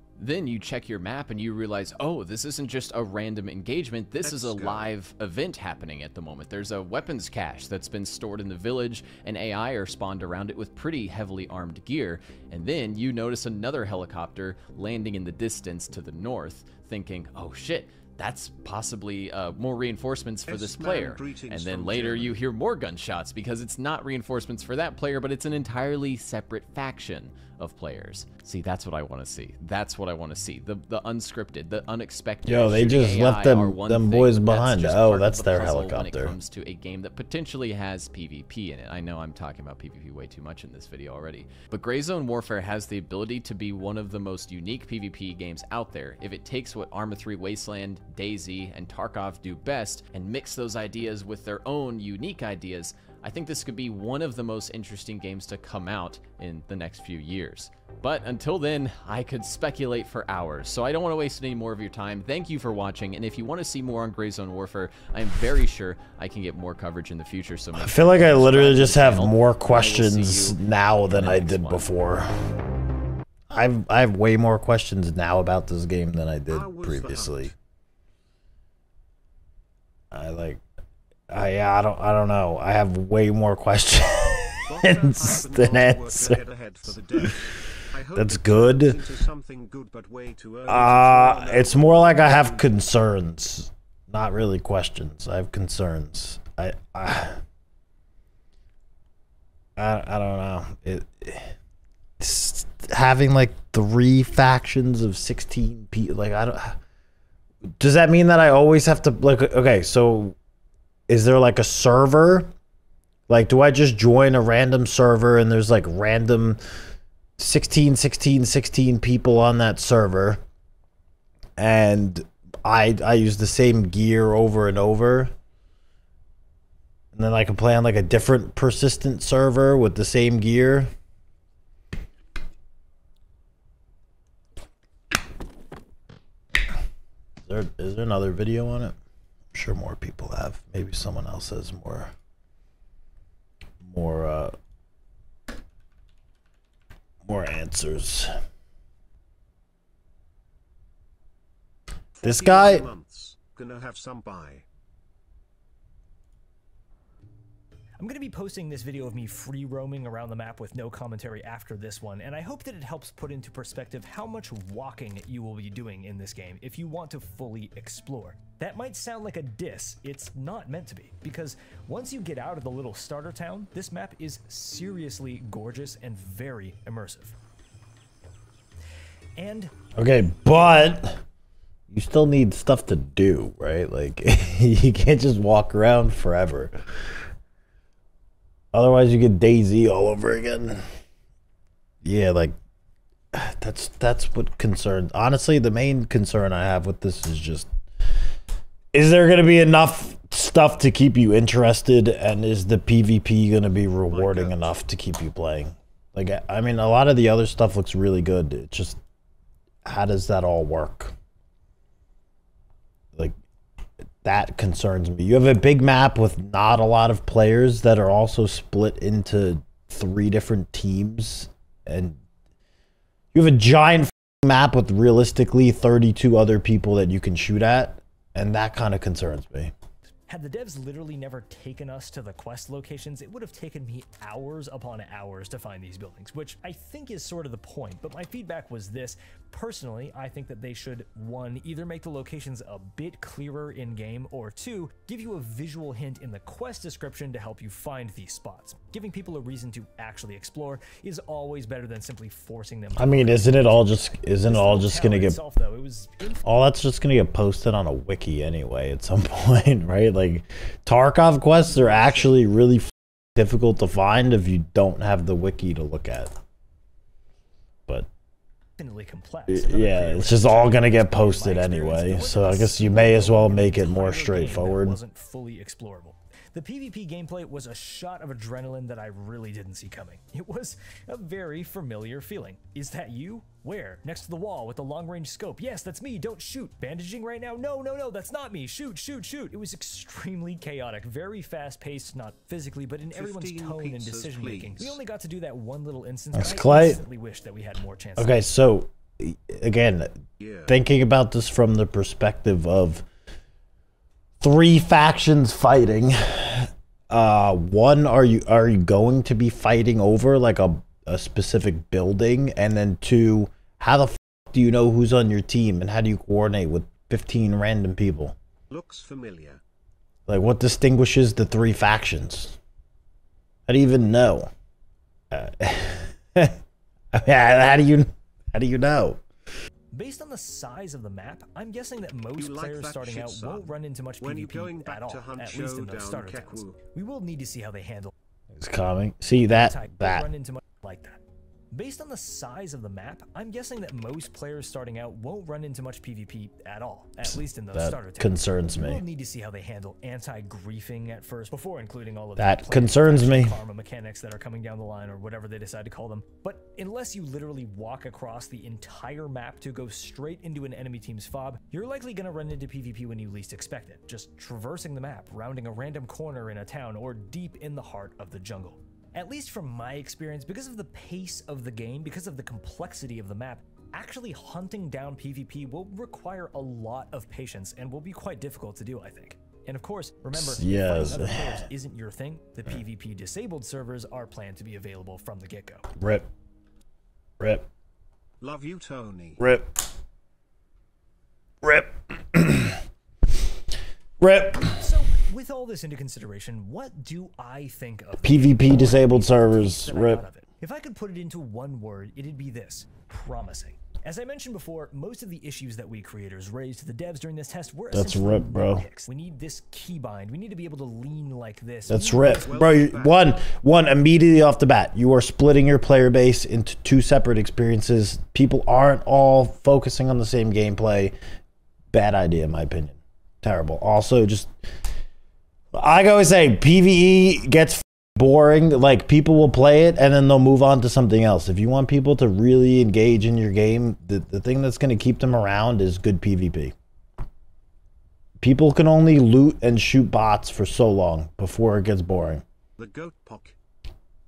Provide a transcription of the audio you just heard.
Then you check your map and you realize, oh, this isn't just a random engagement. This is a go. live event happening at the moment. There's a weapons cache that's been stored in the village, and AI are spawned around it with pretty heavily armed gear. And then you notice another helicopter landing in the distance to the north, thinking, oh shit, that's possibly uh, more reinforcements for this player. And then later you hear more gunshots because it's not reinforcements for that player, but it's an entirely separate faction of players. See, that's what I want to see. That's what I want to see. The the unscripted, the unexpected. Yo, they just AI left them- them thing, boys but that's behind. just Oh, that's their helicopter. When it comes to a game that potentially has PvP in it. I know I'm talking about PvP way too much in this video already, but Gray Zone Warfare has the ability to be one of the most unique PvP games out there. If it takes what Arma 3 Wasteland, DayZ, and Tarkov do best and mix those ideas with their own unique ideas, I think this could be one of the most interesting games to come out in the next few years. But until then, I could speculate for hours, so I don't want to waste any more of your time. Thank you for watching, and if you want to see more on Gray Zone Warfare, I'm very sure I can get more coverage in the future. So i feel like i literally just have more questions questions now than i did before I've I have way more questions now about this game than I did How was the previously. I like, I yeah, I don't I don't know. I have way more questions than answer. That's good. Uh, it's more like I have concerns, not really questions. I have concerns. I, I I, I don't know. It, it's having like three factions of 16 people like I don't Does that mean that I always have to like okay, so is there like a server? Like do I just join a random server and there's like random 16 16 16 people on that server and I I use the same gear over and over? And then I can play on like a different persistent server with the same gear. There, is there another video on it? I'm sure more people have. Maybe someone else has more more uh more answers. This guy Months. Gonna have some buy. I'm going to be posting this video of me free roaming around the map with no commentary after this one, and I hope that it helps put into perspective how much walking you will be doing in this game if you want to fully explore. That might sound like a diss, it's not meant to be, because once you get out of the little starter town, this map is seriously gorgeous and very immersive. And Okay, but you still need stuff to do, right? Like you can't just walk around forever. Otherwise you get DayZ all over again. Yeah, like that's that's what concerns. Honestly, the main concern I have with this is just is there going to be enough stuff to keep you interested and is the PvP going to be rewarding enough to keep you playing? Like I- I mean a lot of the other stuff looks really good. It just how does that all work? Like that concerns me. You have a big map with not a lot of players that are also split into three different teams and you have a giant map with realistically 32 other people that you can shoot at and that kind of concerns me. Had the devs literally never taken us to the quest locations, it would have taken me hours upon hours to find these buildings, which I think is sort of the point. But my feedback was this personally, I think that they should, one, either make the locations a bit clearer in game, or two, give you a visual hint in the quest description to help you find these spots. Giving people a reason to actually explore is always better than simply forcing them. I mean, isn't it all just isn't it all just going to get itself, though, it was all that's just gonna get posted on a wiki anyway at some point, right? Like Tarkov quests are actually really f- difficult to find if you don't have the wiki to look at. But infinitely complex. yeah, it's just all gonna get posted anyway. So I guess you may as well make it more entire game that straightforward. wasn't fully explorable. The PvP gameplay was a shot of adrenaline that I really didn't see coming. It was a very familiar feeling. Is that you? Where? Next to the wall with the long range scope. Yes, that's me. Don't shoot. Bandaging right now? No, no, no, that's not me. Shoot, shoot, shoot. It was extremely chaotic, very fast paced, not physically, but in everyone's 15 tone and decision making. We only got to do that one little instance. Thanks, and I instantly wish that we had more chances. Okay, so again, Yeah. thinking about this from the perspective of three factions fighting uh one are you are you going to be fighting over like a, a specific building and then two how the f- do you know who's on your team and how do you coordinate with 15 random people? Looks familiar. like what distinguishes the three factions? How do you even know? Uh, I mean, how do you how do you know? Based on the size of the map, I'm guessing that most like players that starting out won't run into much When PvP going back at all, to hunt at least in the Showdown, starter towns. Kekwu? We will need to see how they handle it's coming. See that that. run into much like that. Based on the size of the map, I'm guessing that most players starting out won't run into much PvP at all, at least in the that starter towns. concerns me. We'll need to see how they handle anti-griefing at first, before including all of That the concerns me. karma mechanics that are coming down the line, or whatever they decide to call them. But unless you literally walk across the entire map to go straight into an enemy team's fob, you're likely going to run into PvP when you least expect it, just traversing the map, rounding a random corner in a town, or deep in the heart of the jungle. At least from my experience, because of the pace of the game, because of the complexity of the map, actually hunting down PvP will require a lot of patience and will be quite difficult to do, I think. And of course, remember, if Yes. fighting other players isn't your thing, the PvP disabled servers are planned to be available from the get-go. rip rip Love you, Tony. Rip. Rip. Rip. With all this into consideration, what do I think of PvP disabled servers. Rip. got of it? If I could put it into one word, it'd be this promising. As I mentioned before, most of the issues that we creators raised to the devs during this test were That's rip, bro. nitpicks. We need this keybind. We need to be able to lean like this. That's rip, bro. you- One, one immediately off the bat, you are splitting your player base into two separate experiences. People aren't all focusing on the same gameplay. Bad idea, in my opinion. Terrible. Also, just I always say PVE gets boring. Like people will play it and then they'll move on to something else. If you want people to really engage in your game, the, the thing that's going to keep them around is good PvP. People can only loot and shoot bots for so long before it gets boring. The goat puck.